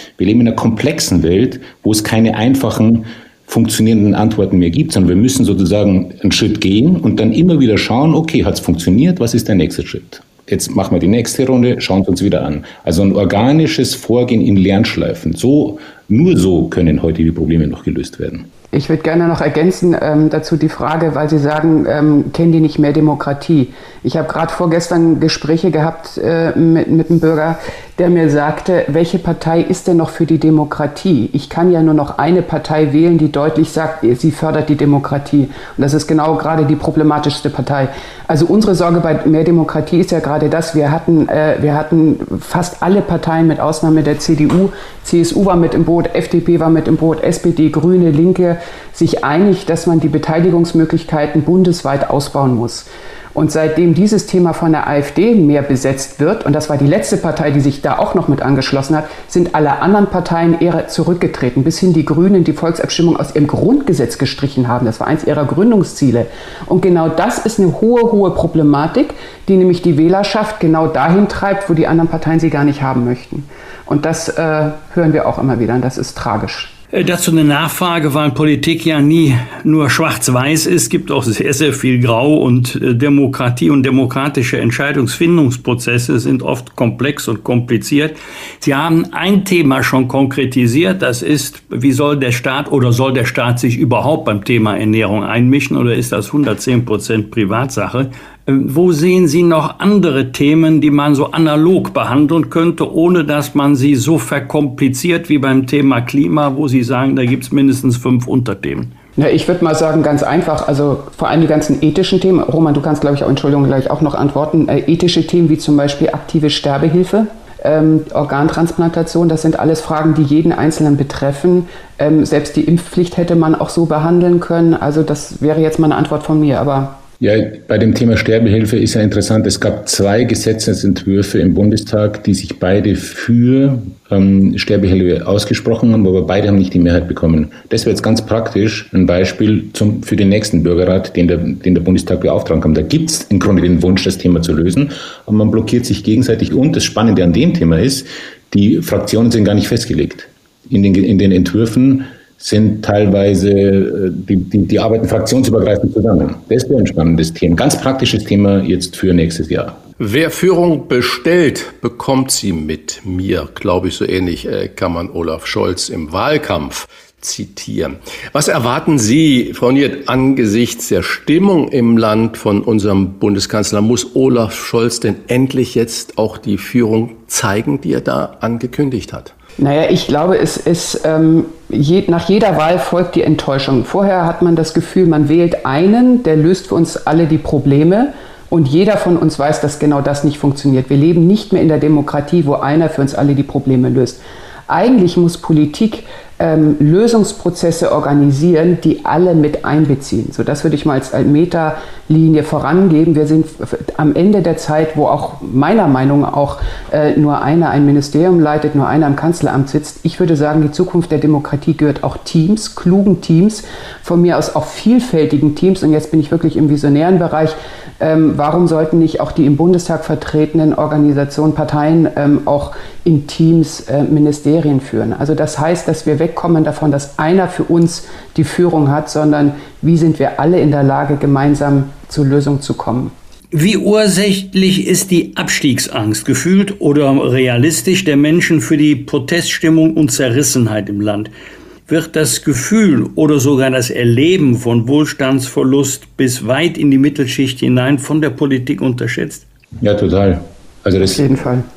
Wir leben in einer komplexen Welt, wo es keine einfachen, funktionierenden Antworten mehr gibt, sondern wir müssen sozusagen einen Schritt gehen und dann immer wieder schauen, okay, hat es funktioniert, was ist der nächste Schritt? Jetzt machen wir die nächste Runde, schauen wir uns wieder an. Also ein organisches Vorgehen in Lernschleifen. So, nur so können heute die Probleme noch gelöst werden. Ich würde gerne noch ergänzen ähm, dazu die Frage, weil Sie sagen, ähm, kennen die nicht mehr Demokratie? Ich habe gerade vorgestern Gespräche gehabt äh, mit, mit einem Bürger, der mir sagte, welche Partei ist denn noch für die Demokratie? Ich kann ja nur noch eine Partei wählen, die deutlich sagt, sie fördert die Demokratie. Und das ist genau gerade die problematischste Partei. Also unsere Sorge bei mehr Demokratie ist ja gerade das, wir hatten, äh, wir hatten fast alle Parteien mit Ausnahme der CDU, CSU war mit im Boot, FDP war mit im Boot, SPD, Grüne, Linke, sich einig, dass man die Beteiligungsmöglichkeiten bundesweit ausbauen muss. Und seitdem dieses Thema von der AfD mehr besetzt wird, und das war die letzte Partei, die sich da auch noch mit angeschlossen hat, sind alle anderen Parteien eher zurückgetreten, bis hin die Grünen die Volksabstimmung aus ihrem Grundgesetz gestrichen haben. Das war eins ihrer Gründungsziele. Und genau das ist eine hohe, hohe Problematik, die nämlich die Wählerschaft genau dahin treibt, wo die anderen Parteien sie gar nicht haben möchten. Und das äh, hören wir auch immer wieder und das ist tragisch. Äh, dazu eine Nachfrage, weil Politik ja nie nur schwarz-weiß ist, gibt auch sehr, sehr viel Grau und äh, Demokratie und demokratische Entscheidungsfindungsprozesse sind oft komplex und kompliziert. Sie haben ein Thema schon konkretisiert, das ist, wie soll der Staat oder soll der Staat sich überhaupt beim Thema Ernährung einmischen oder ist das 110 Prozent Privatsache? Ähm, wo sehen Sie noch andere Themen, die man so analog behandeln könnte, ohne dass man sie so verkompliziert wie beim Thema Klima, wo Sie sagen, da gibt es mindestens fünf Unterthemen? Ja, ich würde mal sagen, ganz einfach, also vor allem die ganzen ethischen Themen. Roman, du kannst, glaube ich, auch, Entschuldigung, gleich auch noch antworten. Äh, ethische Themen wie zum Beispiel aktive Sterbehilfe. Ähm, Organtransplantation, das sind alles Fragen, die jeden Einzelnen betreffen. Ähm, selbst die Impfpflicht hätte man auch so behandeln können. Also das wäre jetzt mal eine Antwort von mir, aber ja, bei dem Thema Sterbehilfe ist ja interessant, es gab zwei Gesetzesentwürfe im Bundestag, die sich beide für ähm, Sterbehilfe ausgesprochen haben, aber beide haben nicht die Mehrheit bekommen. Das wäre jetzt ganz praktisch ein Beispiel zum, für den nächsten Bürgerrat, den der, den der Bundestag beauftragen kann. Da gibt es im Grunde den Wunsch, das Thema zu lösen, aber man blockiert sich gegenseitig. Und das Spannende an dem Thema ist, die Fraktionen sind gar nicht festgelegt. In den, in den Entwürfen sind teilweise, äh, die, die, die arbeiten fraktionsübergreifend zusammen. Das wäre ein spannendes Thema, ganz praktisches Thema jetzt für nächstes Jahr. Wer Führung bestellt, bekommt sie mit mir, glaube ich, so ähnlich äh, kann man Olaf Scholz im Wahlkampf zitieren. Was erwarten Sie, Frau Niert, angesichts der Stimmung im Land von unserem Bundeskanzler? Muss Olaf Scholz denn endlich jetzt auch die Führung zeigen, die er da angekündigt hat? Naja, ich glaube, es ist, ähm, je, nach jeder Wahl folgt die Enttäuschung. Vorher hat man das Gefühl, man wählt einen, der löst für uns alle die Probleme. Und jeder von uns weiß, dass genau das nicht funktioniert. Wir leben nicht mehr in der Demokratie, wo einer für uns alle die Probleme löst. Eigentlich muss Politik ähm, Lösungsprozesse organisieren, die alle mit einbeziehen. So, das würde ich mal als Metalinie vorangeben. Wir sind am Ende der Zeit, wo auch meiner Meinung nach auch äh, nur einer ein Ministerium leitet, nur einer im Kanzleramt sitzt. Ich würde sagen, die Zukunft der Demokratie gehört auch Teams, klugen Teams, von mir aus auch vielfältigen Teams. Und jetzt bin ich wirklich im visionären Bereich. Ähm, warum sollten nicht auch die im Bundestag vertretenen Organisationen, Parteien ähm, auch in Teams äh, Ministerien führen? Also das heißt, dass wir wegkommen davon, dass einer für uns die Führung hat, sondern wie sind wir alle in der Lage, gemeinsam zur Lösung zu kommen. Wie ursächlich ist die Abstiegsangst, gefühlt oder realistisch der Menschen für die Proteststimmung und Zerrissenheit im Land? Wird das Gefühl oder sogar das Erleben von Wohlstandsverlust bis weit in die Mittelschicht hinein von der Politik unterschätzt? Ja, total. Also das Auf jeden Fall.